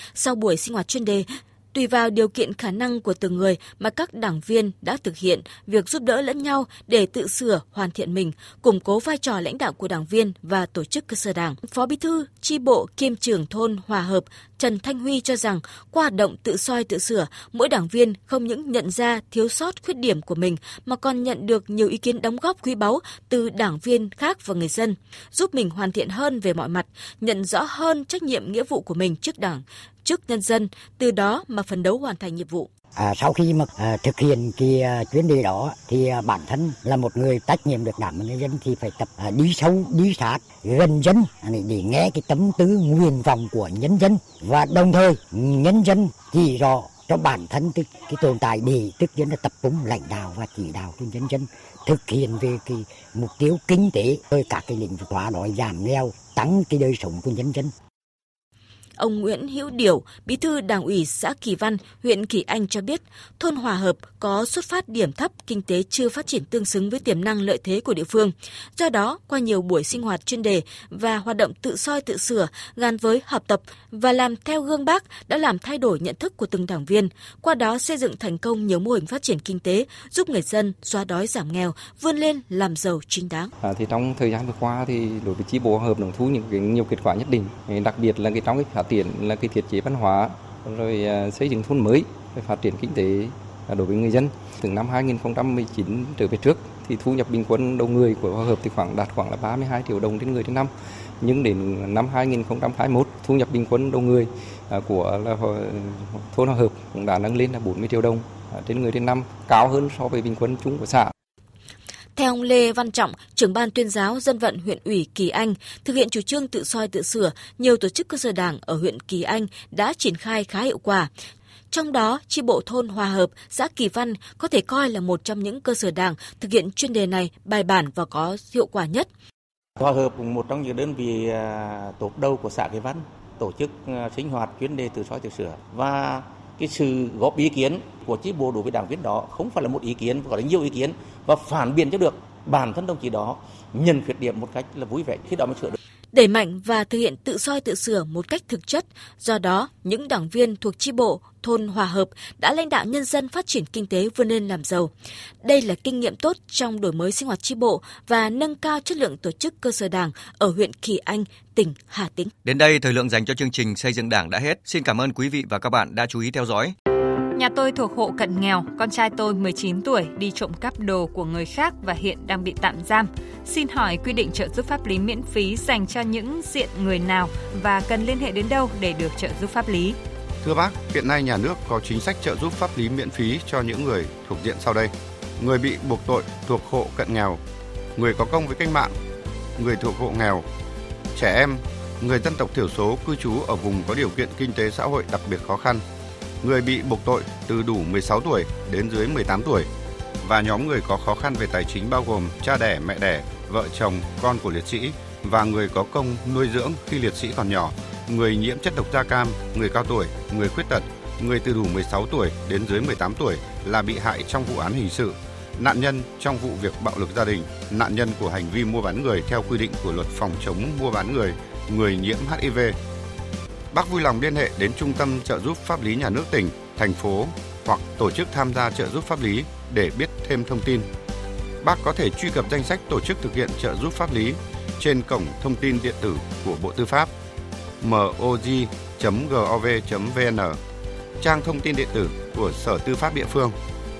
Sau buổi sinh hoạt chuyên đề, Tùy vào điều kiện khả năng của từng người mà các đảng viên đã thực hiện việc giúp đỡ lẫn nhau để tự sửa, hoàn thiện mình, củng cố vai trò lãnh đạo của đảng viên và tổ chức cơ sở đảng. Phó Bí thư, tri bộ kiêm trưởng thôn Hòa Hợp Trần Thanh Huy cho rằng qua hoạt động tự soi tự sửa, mỗi đảng viên không những nhận ra thiếu sót khuyết điểm của mình mà còn nhận được nhiều ý kiến đóng góp quý báu từ đảng viên khác và người dân, giúp mình hoàn thiện hơn về mọi mặt, nhận rõ hơn trách nhiệm nghĩa vụ của mình trước đảng, chức nhân dân, từ đó mà phấn đấu hoàn thành nhiệm vụ. À, sau khi mà à, thực hiện cái à, chuyến đi đó thì à, bản thân là một người trách nhiệm được đảng và nhân dân thì phải tập à, đi sâu đi sát gần dân à, để, để nghe cái tấm tư nguyện vọng của nhân dân và đồng thời nhân dân chỉ rõ cho bản thân cái, cái tồn tại để tức dân là tập trung lãnh đạo và chỉ đạo cho nhân dân thực hiện về cái mục tiêu kinh tế rồi các cái lĩnh vực hóa đói giảm nghèo tăng cái đời sống của nhân dân Ông Nguyễn Hữu Điểu, Bí thư Đảng ủy xã Kỳ Văn, huyện Kỳ Anh cho biết, thôn Hòa Hợp có xuất phát điểm thấp, kinh tế chưa phát triển tương xứng với tiềm năng lợi thế của địa phương. Do đó, qua nhiều buổi sinh hoạt chuyên đề và hoạt động tự soi tự sửa gắn với học tập và làm theo gương bác đã làm thay đổi nhận thức của từng đảng viên, qua đó xây dựng thành công nhiều mô hình phát triển kinh tế, giúp người dân xóa đói giảm nghèo, vươn lên làm giàu chính đáng. À, thì trong thời gian vừa qua thì đối với chi bộ hợp đồng thu những cái nhiều kết quả nhất định, đặc biệt là cái trong cái phát triển là cái thiết chế văn hóa, rồi à, xây dựng thôn mới, rồi phát triển kinh tế à, đối với người dân. Từ năm 2019 trở về trước thì thu nhập bình quân đầu người của Hòa Hợp thì khoảng đạt khoảng là 32 triệu đồng trên người trên năm. Nhưng đến năm 2021 thu nhập bình quân đầu người à, của là thôn Hòa Hợp cũng đã nâng lên là 40 triệu đồng trên người trên năm, cao hơn so với bình quân chung của xã theo ông Lê Văn Trọng, trưởng ban tuyên giáo dân vận huyện ủy Kỳ Anh, thực hiện chủ trương tự soi tự sửa, nhiều tổ chức cơ sở đảng ở huyện Kỳ Anh đã triển khai khá hiệu quả. Trong đó, chi bộ thôn Hòa Hợp, xã Kỳ Văn có thể coi là một trong những cơ sở đảng thực hiện chuyên đề này bài bản và có hiệu quả nhất. Hòa Hợp cũng một trong những đơn vị à, tốt đầu của xã Kỳ Văn tổ chức à, sinh hoạt chuyên đề tự soi tự sửa và cái sự góp ý kiến của chi bộ đối với đảng viên đó không phải là một ý kiến mà có là nhiều ý kiến và phản biện cho được bản thân đồng chí đó nhận khuyết điểm một cách là vui vẻ khi đó mới sửa được đẩy mạnh và thực hiện tự soi tự sửa một cách thực chất. Do đó, những đảng viên thuộc chi bộ, thôn Hòa Hợp đã lãnh đạo nhân dân phát triển kinh tế vươn lên làm giàu. Đây là kinh nghiệm tốt trong đổi mới sinh hoạt chi bộ và nâng cao chất lượng tổ chức cơ sở đảng ở huyện Kỳ Anh, tỉnh Hà Tĩnh. Đến đây, thời lượng dành cho chương trình xây dựng đảng đã hết. Xin cảm ơn quý vị và các bạn đã chú ý theo dõi. Nhà tôi thuộc hộ cận nghèo, con trai tôi 19 tuổi đi trộm cắp đồ của người khác và hiện đang bị tạm giam. Xin hỏi quy định trợ giúp pháp lý miễn phí dành cho những diện người nào và cần liên hệ đến đâu để được trợ giúp pháp lý? Thưa bác, hiện nay nhà nước có chính sách trợ giúp pháp lý miễn phí cho những người thuộc diện sau đây. Người bị buộc tội thuộc hộ cận nghèo, người có công với cách mạng, người thuộc hộ nghèo, trẻ em, người dân tộc thiểu số cư trú ở vùng có điều kiện kinh tế xã hội đặc biệt khó khăn, người bị buộc tội từ đủ 16 tuổi đến dưới 18 tuổi. Và nhóm người có khó khăn về tài chính bao gồm cha đẻ, mẹ đẻ, vợ chồng, con của liệt sĩ và người có công nuôi dưỡng khi liệt sĩ còn nhỏ, người nhiễm chất độc da cam, người cao tuổi, người khuyết tật, người từ đủ 16 tuổi đến dưới 18 tuổi là bị hại trong vụ án hình sự, nạn nhân trong vụ việc bạo lực gia đình, nạn nhân của hành vi mua bán người theo quy định của luật phòng chống mua bán người, người nhiễm HIV, Bác vui lòng liên hệ đến Trung tâm trợ giúp pháp lý nhà nước tỉnh, thành phố hoặc tổ chức tham gia trợ giúp pháp lý để biết thêm thông tin. Bác có thể truy cập danh sách tổ chức thực hiện trợ giúp pháp lý trên cổng thông tin điện tử của Bộ Tư pháp moj.gov.vn, trang thông tin điện tử của Sở Tư pháp địa phương